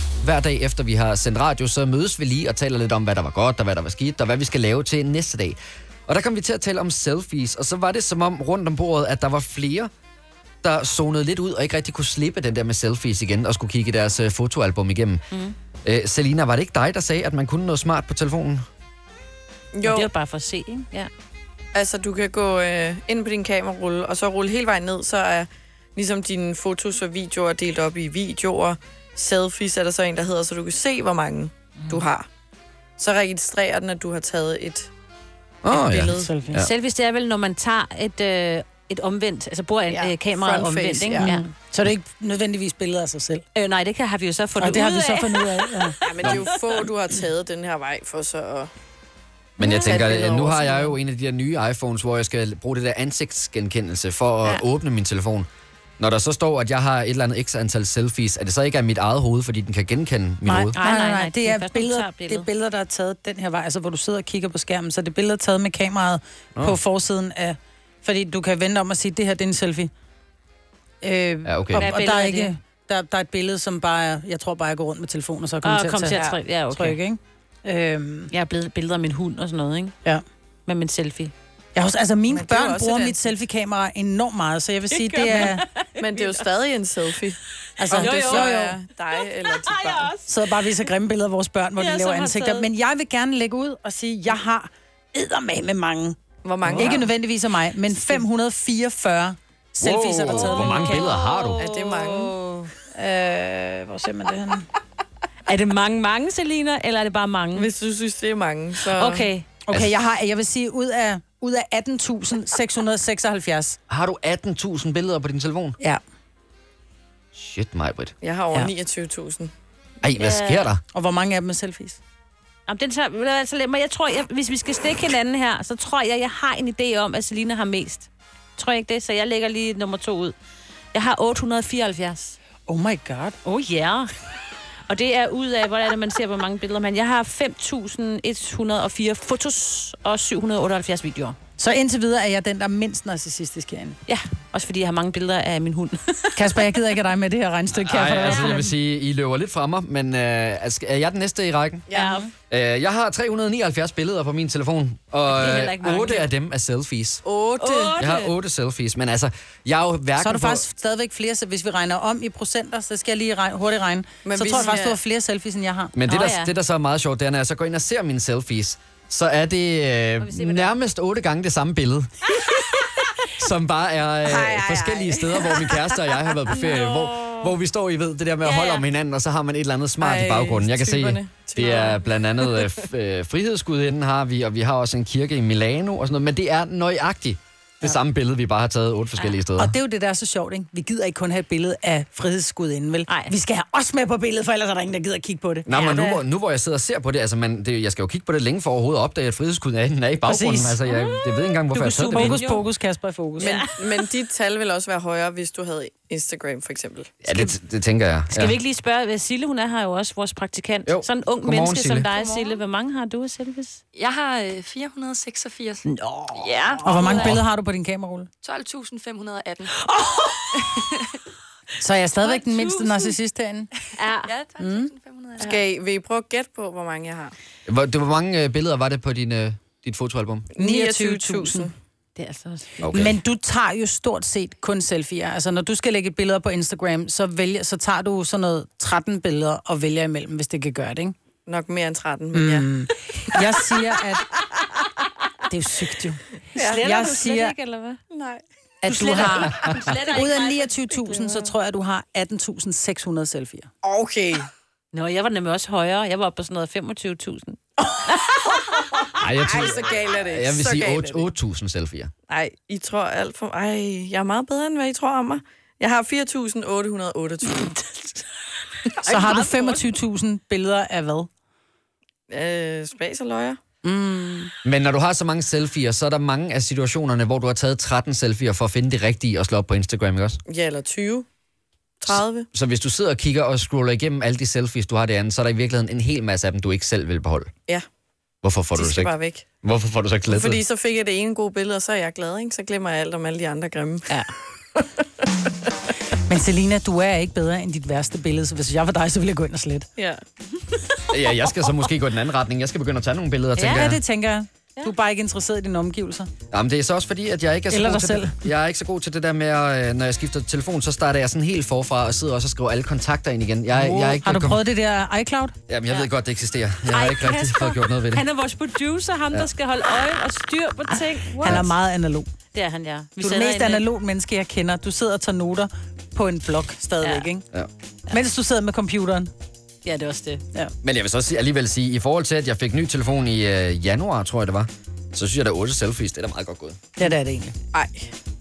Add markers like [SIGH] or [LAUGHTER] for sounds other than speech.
Hver dag efter vi har sendt radio, så mødes vi lige og taler lidt om, hvad der var godt, og hvad der var skidt, og hvad vi skal lave til næste dag. Og der kom vi til at tale om selfies, og så var det som om rundt om bordet, at der var flere, der zonede lidt ud og ikke rigtig kunne slippe den der med selfies igen og skulle kigge deres øh, fotoalbum igennem. Mm. Øh, Selina, var det ikke dig, der sagde, at man kunne noget smart på telefonen? Jo, Det var bare for at se, ikke? Ja. altså du kan gå øh, ind på din kamerarulle, og så rulle hele vejen ned, så er ligesom dine fotos og videoer delt op i videoer. Selfies er der så en, der hedder, så du kan se, hvor mange mm. du har. Så registrerer den, at du har taget et Åh oh, ja. billede. Selfie. Ja. Selfies, det er vel, når man tager et, øh, et omvendt, altså bruger ja. Ja, øh, kameraet front face, omvendt, ikke? Mm. ja. Så er det ikke nødvendigvis billeder af sig selv. Øh, nej, det kan, har vi jo så fundet Og det har ud vi så af. fundet ud af. Ja. Ja, men det er jo få, du har taget den her vej for så at... Men jeg Ja. tænker, Tag et at billede nu over har sådan jeg jo en af de der nye iPhones, hvor jeg skal bruge det der ansigtsgenkendelse for at ja. Ja. åbne min telefon. Når der så står, at jeg har et eller andet x antal selfies, er det så ikke af mit eget hoved, fordi den kan genkende mit Nej. hoved? Nej, nej, nej. det Det er er, først, når du tager billeder, det billedet. er billeder, der er taget den her vej, altså hvor du sidder og kigger på skærmen. Så det er billeder taget med kameraet oh. på forsiden af... Fordi du kan vente om at sige, det her det er en selfie. Øh, ja, okay. Hvad Og, og der billede er er ikke... det? Der, der er et billede, som bare er, jeg tror bare, jeg går rundt med telefonen, og så kommer Og til at kom Ah, til tage at trykke. Ja, okay. tryk, ikke? Øhm, Jeg har blevet billeder af min hund og sådan noget, ikke? ja. Med min selfie. Jeg har også, altså, mine Men det er jo børn også bruger et mit ansigt. selfie-kamera enormt meget, så jeg vil sige, det, er... Men det er jo stadig en selfie. Altså, Om jo, det jo, så jo, jo. er dig eller dit barn. sidder bare og viser grimme billeder af vores børn, hvor ja, Ja, de laver som har ansigter. taget- Men jeg vil gerne lægge ud og sige, at jeg har med mange. Hvor mange Ikke har du? nødvendigvis af mig, men 544 selfies er der taget. Hvor mange billeder har du? Ja, det er mange. billeder? Øh, hvor ser man det henne? Er det mange, mange, Selina, eller er det bare mange? Hvis du synes, det er mange, så... Okay. Okay, jeg har, jeg vil sige, ud af, ud af 18.676. Har du 18.000 billeder på din telefon? Ja. Shit, mig, Britt. Jeg har over Ja. 29.000. Ej, hvad sker der? Og hvor mange af dem er selfies? Jamen, den tager, ved du hvad, så lad mig, jeg tror, jeg, hvis vi skal stikke hinanden her, så tror jeg, jeg har en idé om, at Selina har mest. Tror jeg ikke det? Så jeg lægger lige nummer to ud. Jeg har 874. Oh my god. Oh yeah. Og det er ud af, hvordan er det, man ser, hvor mange billeder man... Jeg har 5.104 fotos og 778 videoer. Så indtil videre er jeg den, der er mindst narcissistisk herinde. Ja, også fordi jeg har mange billeder af min [LAUGHS] hund. Kasper, jeg gider ikke af dig med det her regnstykke her. for Ej, dig. altså, jeg vil sige, I løber lidt fra mig, men øh, altså, er jeg den næste i rækken? Ja. Øh, jeg har 379 billeder på min telefon, og Det er heller ikke mange. 8 af dem er selfies. 8. Jeg har 8 selfies, men altså, jeg er jo hverken Så er du på- faktisk stadigvæk flere, så hvis vi regner om i procenter, så skal jeg lige regne, hurtigt regne. Men Men så vi tror jeg faktisk, skal- du har flere selfies, end jeg har. Men det, Nå der, ja. det, der så er meget sjovt, det er, når jeg så går ind og ser mine selfies, så er det øh, vi se, hvad det er? nærmest otte gange det samme [LAUGHS] billede. som bare er øh, Ej, ej, ej. forskellige steder, hvor min kæreste og jeg har været på ferie. Nå. Hvor, hvor vi står, I ved, det der med at Ja, holde ja. om hinanden, og så har man et eller andet smart ej, i Ej, baggrunden. Jeg kan typerne. se, det er blandt andet øh, f- øh, frihedsgudinden har vi, og vi har også en kirke i Milano og sådan noget. Men det er nøjagtigt det samme billede, vi bare har taget otte forskellige steder. Og det er jo det, der er så sjovt, ikke? Vi gider ikke kun have et billede af frihedsgud inden, vel? Nej. Vi skal have os med på billedet, for ellers er der ingen, der gider kigge på det. Nå, men nu, det- hvor- nu hvor jeg sidder og ser på det, altså man, det, jeg skal jo kigge på det længe for overhovedet at opdage, at frihedsgudinden er i baggrunden. Præcis. Altså, jeg, jeg ved ikke engang, hvorfor jeg Du har taget kan zoome det. fokus, fokus, Kasper, i fokus. Men, Men, men dit tal vil også være højere, hvis du havde Instagram, for eksempel. Ja, det, det tænker jeg. Skal ja. vi ikke lige spørge, hvad Sille, hun er her jo også, vores praktikant. Jo. Jo. Sådan en ung Godmorgen, menneske Sille. som dig, Sille. Hvor mange har du af selfies? Jeg har øh, 486. Nå. Ja. og hvor mange billeder har du på din kamerarulle? 12.518. Så er jeg stadigvæk den mindste narcissist herinde. Ja. Ja, mm. 12.518. Skal I, vil I prøve at gætte på, hvor mange jeg har? Hvor, det, hvor mange øh, billeder var det på din, øh, dit fotoalbum? 29.000. Det er altså også... Okay. Men du tager jo stort set kun selfies. Altså, når du skal lægge et billede op på Instagram, så, vælger, så tager du sådan noget 13 billeder og vælger imellem, hvis det kan gøre det, ikke? Nok mere end 13, men mm. ja. Jeg siger, at... Det er jo sygt, jo. Sletter Jeg du slet siger- ikke, eller hvad? Nej. At du har... Sletter Ud af 29.000, så tror jeg, at du har 18.600 selfies. Okay. Nå, jeg var nemlig også højere. Jeg var oppe på sådan noget 25.000. Ej, jeg, Ej, så tror, galt er det ikke. jeg vil så sige galt er det ikke. 8, 8.000 selfies. Ej, I tror alt for... Ej, jeg er meget bedre, end hvad I tror om mig. Jeg har [LAUGHS] 4.828 Så har du 25.000 billeder af hvad? øh, spas og løjer. Men når du har så mange selfies, så er der mange af situationerne, hvor du har taget 13 selfies for at finde det rigtige og slå op på Instagram, ikke også? Ja, eller 20. 30. Så hvis du sidder og kigger og scroller igennem alle de selfies, du har derinde, så er der i virkeligheden en hel masse af dem, du ikke selv vil beholde. Ja, Hvorfor får du Altså- de det så skal ikke? bare væk. Hvorfor får du så ikke slettet? Fordi så fik jeg det ene gode billede, og så er jeg glad, ikke? Så glemmer jeg alt om alle de andre grimme. Ja. Men Selina, du er ikke bedre end dit værste billede, så hvis jeg var dig, så ville jeg gå ind og slet. Ja. Ja, jeg skal så måske gå i den anden retning. Jeg skal begynde at tage nogle billeder, tænker Ja, jeg. det tænker jeg. Du er bare ikke interesseret i dine omgivelser. Jamen, det er så også fordi, at jeg ikke er så Eller god dig til selv. Det. Jeg er ikke så god til det der med, at, øh, når jeg skifter telefon, så starter jeg sådan helt forfra og sidder også og skriver alle kontakter ind igen. Jeg, jeg er ikke Har du kom- prøvet det der iCloud? Jamen, jeg ved godt, det eksisterer. Jeg har Ej, ikke rigtig Kasper, fået gjort noget ved det. Han er vores producer, ham der skal holde øje og styr på ting. What? Han er meget analog. Det er han, ja. Vi Du er det sender mest en- analoge menneske, jeg kender. Du sidder og tager noter på en blog stadigvæk, Ja. ikke? Ja. Mens du sidder med computeren. Ja, det er også det. Ja. Men jeg vil så sige- alligevel sige, i forhold til, at jeg fik ny telefon i øh, januar, tror jeg det var, så synes jeg, at 8 selfies, det er da meget godt gået. Ja, det er det egentlig. Ej. Jeg